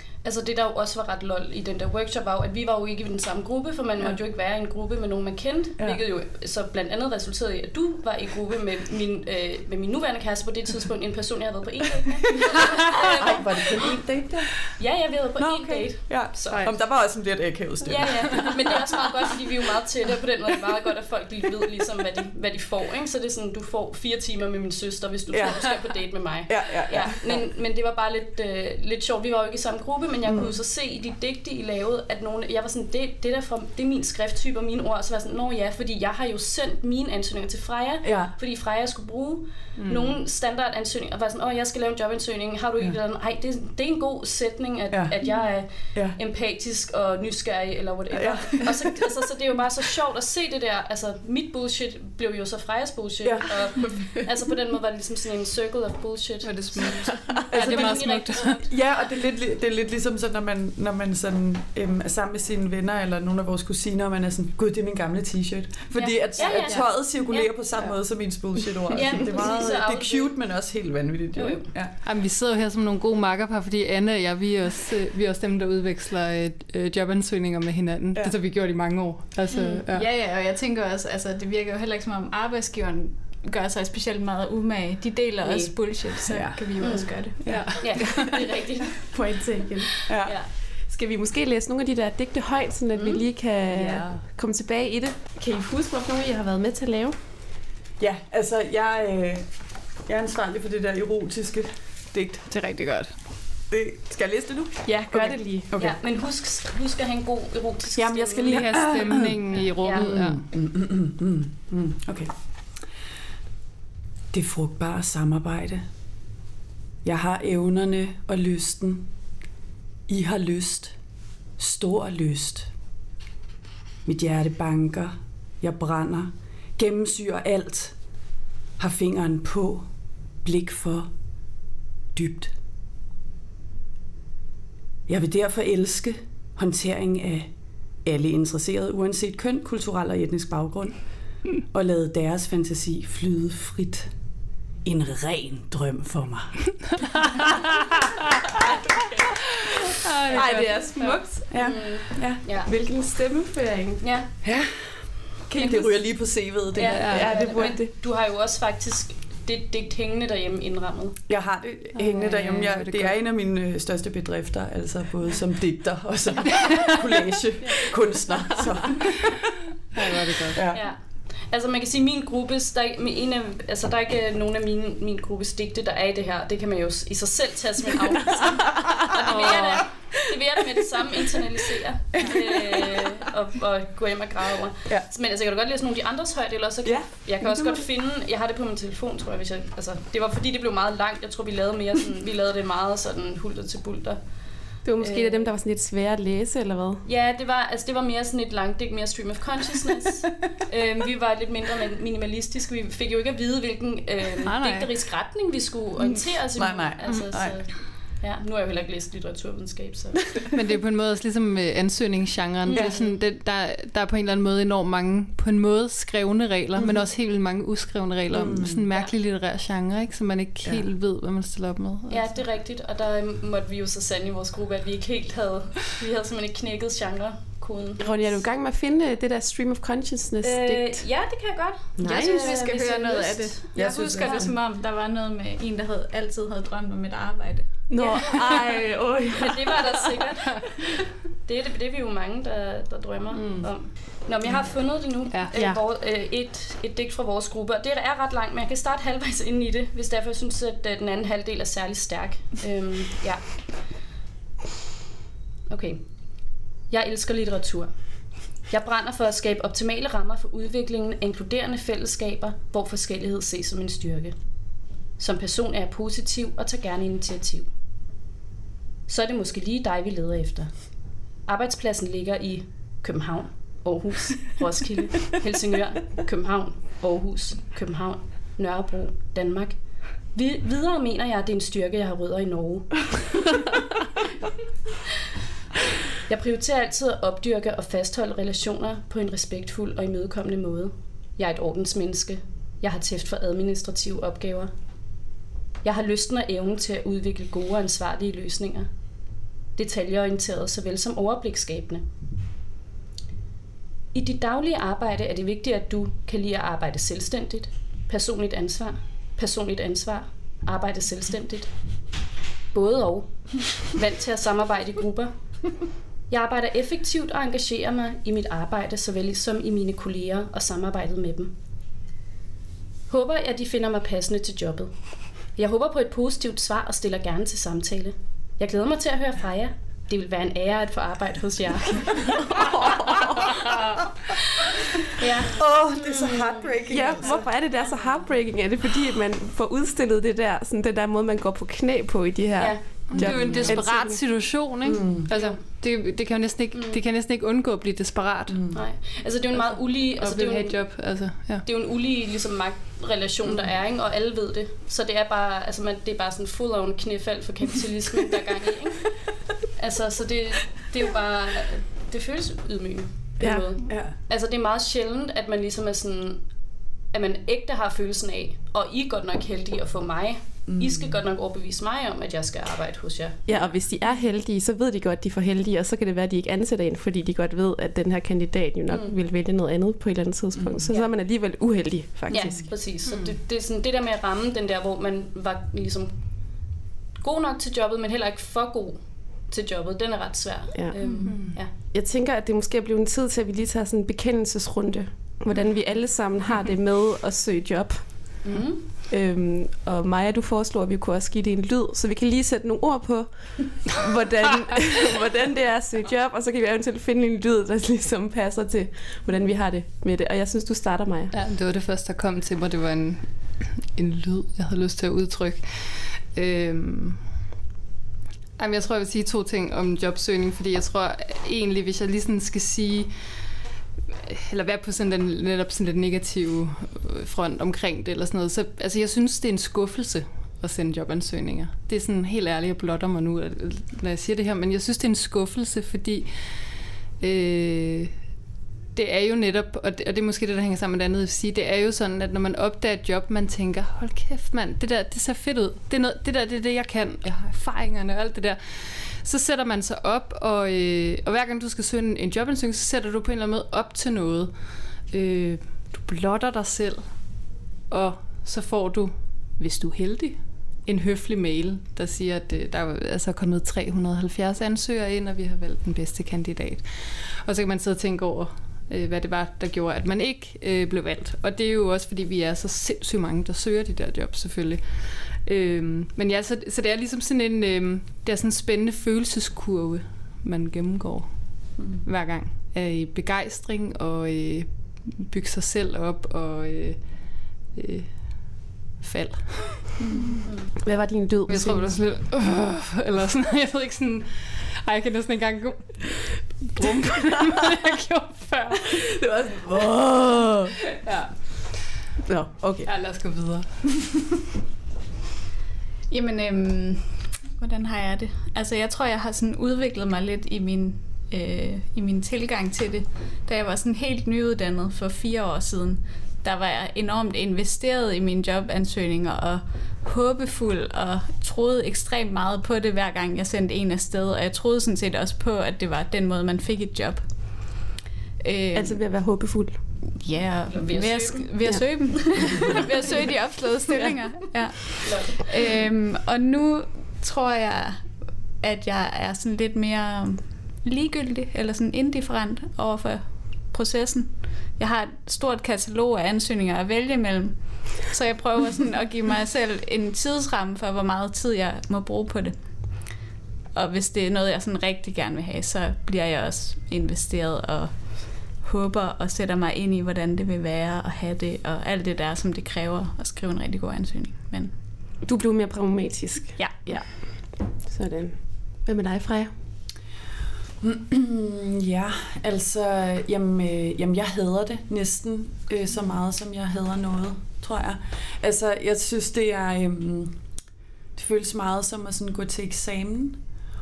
Altså det, der jo også var ret lol i den der workshop, var jo, at vi var jo ikke i den samme gruppe, for man Ja. måtte jo ikke være i en gruppe med nogen, man kendte, Ja. hvilket jo så blandt andet resulterede i, at du var i gruppe med min, øh, med min nuværende kæreste på det tidspunkt, en person, jeg havde været på en. Ej, var det kun en date der? Ja, havde været på Nå, en okay. date. Ja, Så. Om der var også en lidt akavet stemme. Ja, ja, men det er også meget godt, fordi vi er jo meget tætte, og på den måde er det meget godt, at folk lige ved ligesom, hvad de, hvad de får. Ikke? Så det er sådan, du får fire timer med min søster, hvis du Ja. tror, du skal på date med mig. Ja, ja, ja. Ja, men, men det var bare lidt, øh, lidt sjovt. Vi var jo ikke i samme gruppe, men jeg mm. kunne jo så se i de digte, I lavede, at nogle, jeg var sådan, det, det, der fra, det er min skrifttype og mine ord. Så var jeg sådan, nå ja, fordi jeg har jo sendt mine ansøgninger til Freja, Ja. fordi Freja skulle bruge mm. nogle standardansøgninger. Og var sådan, åh, jeg skal lave en jobansøgning. Har du ikke ja. Nej, det, det er en god sætning, at, Ja. ja. at jeg er Ja. empatisk og nysgerrig, eller whatever. Ja. Ja. og så, altså, så det er jo bare så sjovt at se det der. Altså, mit bullshit blev jo så Frejas bullshit. Ja. Og, altså, på den måde var det ligesom sådan en circle of bullshit. Var det smukt. Altså, det er meget smukt. Ja, og det er lidt, li- det er lidt ligesom så, når man, når man sådan, øhm, er sammen med sine venner eller nogle af vores kusiner, og man er sådan, gud, det er min gamle t-shirt. Fordi Ja. at, Ja, ja. at tøjet cirkulerer Ja. på samme måde som ens bullshit-ord. Ja, Altså, det, er meget, og det er cute, men også helt vanvittigt. Jo, jo. Ja. Jamen, vi sidder jo her som nogle gode makkerpar, fordi Anne og jeg, vi er også, øh, vi er også dem, der udveksler øh, øh, jobansøgninger med hinanden. Ja. Det har vi gjort i mange år. Altså, Mm. ja. Ja, ja, og jeg tænker også, altså det virker jo heller ikke som om arbejdsgiveren gør sig specielt meget umage. De deler Nej. også bullshit, så Ja. kan vi jo også gøre det. Ja. Ja, det er rigtigt. Point taken. Ja. Ja. Skal vi måske læse nogle af de der digte højt, så at mm. vi lige kan Ja. komme tilbage i det? Kan I huske, hvad nogle jer har været med til at lave? ja, altså, jeg, øh, jeg er ansvarlig for det der erotiske digt. Det er rigtig godt. Det, skal jeg læse det nu? Ja, gør Okay. det lige. Okay. Ja, men husk, husk at have en god erotisk Jamen, jeg skal Lige have stemningen i rummet. Ja. Mm, mm, mm, mm. Okay. Det frugtbare samarbejde. Jeg har evnerne og lysten. I har lyst. Stor lyst. Mit hjerte banker. Jeg brænder. Gennemsyrer alt. Har fingeren på. Blik for. Dybt. Jeg vil derfor elske håndtering af alle interesserede, uanset køn, kulturel og etnisk baggrund, og lade deres fantasi flyde frit. En ren drøm for mig. Nej, det er smukt. Ja, ja. Ja. Hvilken stemmeføring. Ja, Kan I Det ryger lige på CV'et, det ja, her. Ja, det burde men det. Du har jo også faktisk det digt hængende derhjemme indrammet. Jeg har det hængende derhjemme. er Jeg, det det er en af mine øh, største bedrifter, altså både som digter og som collage-kunstner. Så, Ja, det var det godt. ja. Ja. Altså man kan sige, min gruppe, der er, en af, altså, der er ikke nogen af mine, min gruppes digte, der er i det her. Det kan man jo i sig selv tage som en afvisning. og det da, det vil jeg da med det samme internalisere. Øh, og, og gå hjem og græde over. Ja. Men altså, jeg kan da godt læse nogle af de andres højt, eller så kan, Ja. jeg kan også godt finde, jeg har det på min telefon, tror jeg, hvis jeg, altså, det var fordi det blev meget langt. Jeg tror, vi lavede mere sådan, vi lavede det meget sådan hulter til bulter. Det var måske Øh. øh. af dem, der var sådan lidt svære at læse, eller hvad? Ja, det var, altså, det var mere sådan et langt digt, mere stream of consciousness. øhm, vi var lidt mindre min- minimalistiske. Vi fik jo ikke at vide, hvilken øhm, Nej, nej. digterisk retning vi skulle orientere os imod. Nej, nej. Altså, Nej. Så, ja, nu har jeg jo heller ikke læst litteraturvidenskab, så... Men det er på en måde også ligesom med ansøgningsgenren. Ja. Det er sådan, det, der, der er på en eller anden måde enormt mange, på en måde skrevne regler, Mhm. mm. men også helt vildt mange uskrevne regler. Mm. Mm. Sådan en mærkelig litterær genre, ikke? som man ikke Ja. helt ved, hvad man stiller op med. Altså. Ja, det er rigtigt, og der øhm, måtte vi jo så sande i vores gruppe, at vi ikke helt havde... Vi havde simpelthen ikke knækket genrekoden. Ronja, er du i gang med at finde øh, det der stream of consciousness Øh, digt? ja, det kan jeg godt. Nej. Jeg synes, vi Øh, skal høre noget af det. Jeg Jeg husker det er det som om, der var noget med en, der havde, altid havde drømt om et arbejde. Nå, Ja. ej, øj. Men det var der sikkert. Det er, det, det er vi jo mange, der, der drømmer mm. om. Nå, men jeg har fundet det nu. Ja. Øh, Ja. Hvor, øh, et, et digt fra vores gruppe, og det er ret langt, men jeg kan starte halvvejs ind i det, hvis derfor jeg synes, at øh, den anden halvdel er særlig stærk. Øhm, ja. Okay. Jeg elsker litteratur. Jeg brænder for at skabe optimale rammer for udviklingen af inkluderende fællesskaber, hvor forskellighed ses som en styrke. Som person er jeg positiv og tager gerne initiativ. Så er det måske lige dig, vi leder efter. Arbejdspladsen ligger i København, Aarhus, Roskilde, Helsingør, København, Aarhus, København, Nørrebro, Danmark. Vi, videre mener jeg, at det er en styrke, jeg har rødder i Norge. Jeg prioriterer altid at opdyrke og fastholde relationer på en respektfuld og imødekommende måde. Jeg er et ordensmenneske. Jeg har tæft for administrative opgaver. Jeg har lysten og evnen til at udvikle gode og ansvarlige løsninger. Detaljeorienteret såvel som overbliksskabende. I dit daglige arbejde er det vigtigt, at du kan lide at arbejde selvstændigt, personligt ansvar, personligt ansvar, arbejde selvstændigt, både og, vant til at samarbejde i grupper. Jeg arbejder effektivt og engagerer mig i mit arbejde, såvel som i mine kolleger og samarbejdet med dem. Håber, at de finder mig passende til jobbet. Jeg håber på et positivt svar og stiller gerne til samtale. Jeg glæder mig til at høre fra jer. Det vil være en ære at få arbejde hos jer. ja. Åh, oh, det er så heartbreaking. Ja, hvorfor er det der så heartbreaking? Er det fordi, at man får udstillet det der, sådan den der måde, man går på knæ på i de her Ja. Det er jo en desperat situation, ikke? Mm. Altså, det, det, kan jo næsten ikke, det kan næsten ikke undgå at blive desperat. Mm. Nej. Altså, det er jo en meget ulige... Altså, det er jo en, et job. Altså, ja. det er jo en ulige ligesom, magtrelation, der er, ikke? og alle ved det. Så det er bare, altså, man, det er bare sådan full on knæfald for kapitalismen, der er gang i. Ikke? Altså, så det, det er jo bare... Det føles ydmygende på Ja. måde. Ja. Altså, det er meget sjældent, at man ligesom er sådan... At man ægte har følelsen af, og I er godt nok heldige at få mig. Mm. I skal godt nok overbevise mig om, at jeg skal arbejde hos jer. Ja, og hvis de er heldige, så ved de godt, at de er for heldige, og så kan det være, at de ikke ansætter en, fordi de godt ved, at den her kandidat jo nok mm. vil vælge noget andet på et eller andet tidspunkt. Mm. Så, så er man alligevel uheldig, faktisk. Ja, præcis. Så det, det er sådan det der med at ramme den der, hvor man var ligesom god nok til jobbet, men heller ikke for god til jobbet, den er ret svær. Ja. Øhm, ja. Jeg tænker, at det måske er blevet en tid til, at vi lige tager sådan en bekendelsesrunde. Hvordan vi alle sammen har det med at søge job. Mm. Øhm, og Maja, du foreslår, at vi kunne også give det en lyd, så vi kan lige sætte nogle ord på, hvordan, hvordan det er at søge job, og så kan vi eventuelt finde en lyd, der ligesom passer til, hvordan vi har det med det. Og jeg synes, du starter, Maja. Ja, det var det første, der kom til mig. Det var en, en lyd, jeg havde lyst til at udtrykke. Øhm, jamen, jeg tror, jeg vil sige to ting om jobsøgning, fordi jeg tror egentlig, hvis jeg lige sådan skal sige, eller være på sådan den netop sådan den negative øh, front omkring det, eller sådan noget, så altså, jeg synes, det er en skuffelse at sende jobansøgninger. Det er sådan helt ærligt, jeg blotter mig nu, at- når jeg siger det her, men jeg synes, det er en skuffelse, fordi øh, det er jo netop, og det, og det er måske det, der hænger sammen med det andet, at sige, det er jo sådan, at når man opdager et job, man tænker, hold kæft mand, det der, det ser fedt ud. Det, er noget, det der, det er det, jeg kan. Jeg har erfaringerne og alt det der. Så sætter man sig op, og, øh, og hver gang du skal søge en, en jobansøgning, så sætter du på en eller anden måde op til noget. Øh, du blotter dig selv, og så får du, hvis du er heldig, en høflig mail, der siger, at øh, der er altså kommet 370 ansøgere ind, og vi har valgt den bedste kandidat. Og så kan man sidde og tænke over, øh, hvad det var, der gjorde, at man ikke øh, blev valgt. Og det er jo også, fordi vi er så sindssygt mange, der søger de der jobs selvfølgelig. Øh, men ja, så, så det er ligesom sådan en, øh, det er sådan en spændende følelseskurve, man gennemgår mm. hver gang. Af i begejstring og øh, bygge sig selv op og øh, øh, fald. Hvad var din død? Jeg tror, det var sådan lidt, øh, eller sådan, jeg ved ikke sådan, ej, jeg kan næsten ikke engang gå brum på den måde, jeg gjorde før. det var sådan, Åh! Ja. Nå, okay. ja, lad os gå videre. Jamen, øhm, hvordan har jeg det? Altså, jeg tror, jeg har sådan udviklet mig lidt i min, øh, i min tilgang til det. Da jeg var sådan helt nyuddannet for fire år siden, der var jeg enormt investeret i mine jobansøgninger og håbefuld og troede ekstremt meget på det, hver gang jeg sendte en afsted. Og jeg troede sådan set også på, at det var den måde, man fik et job. Øh, Altså ved at være håbefuld. Ja, Ved ved at søge ved at søge dem. ved at søge de opslåede stillinger. Ja. Øhm, og nu tror jeg, at jeg er sådan lidt mere ligegyldig, eller sådan indifferent over for processen. Jeg har et stort katalog af ansøgninger at vælge imellem, så jeg prøver sådan at give mig selv en tidsramme for, hvor meget tid jeg må bruge på det. Og hvis det er noget, jeg sådan rigtig gerne vil have, så bliver jeg også investeret og håber og sætter mig ind i, hvordan det vil være at have det, og alt det der, som det kræver at skrive en rigtig god ansøgning. Men Du blev mere pragmatisk. ja, Ja. Sådan. Hvad med dig, Freja? Ja, altså, jamen, øh, jamen jeg hader det næsten øh, så meget, som jeg hader noget, tror jeg. Altså, jeg synes, det er, Øhm, det føles meget som at sådan gå til eksamen,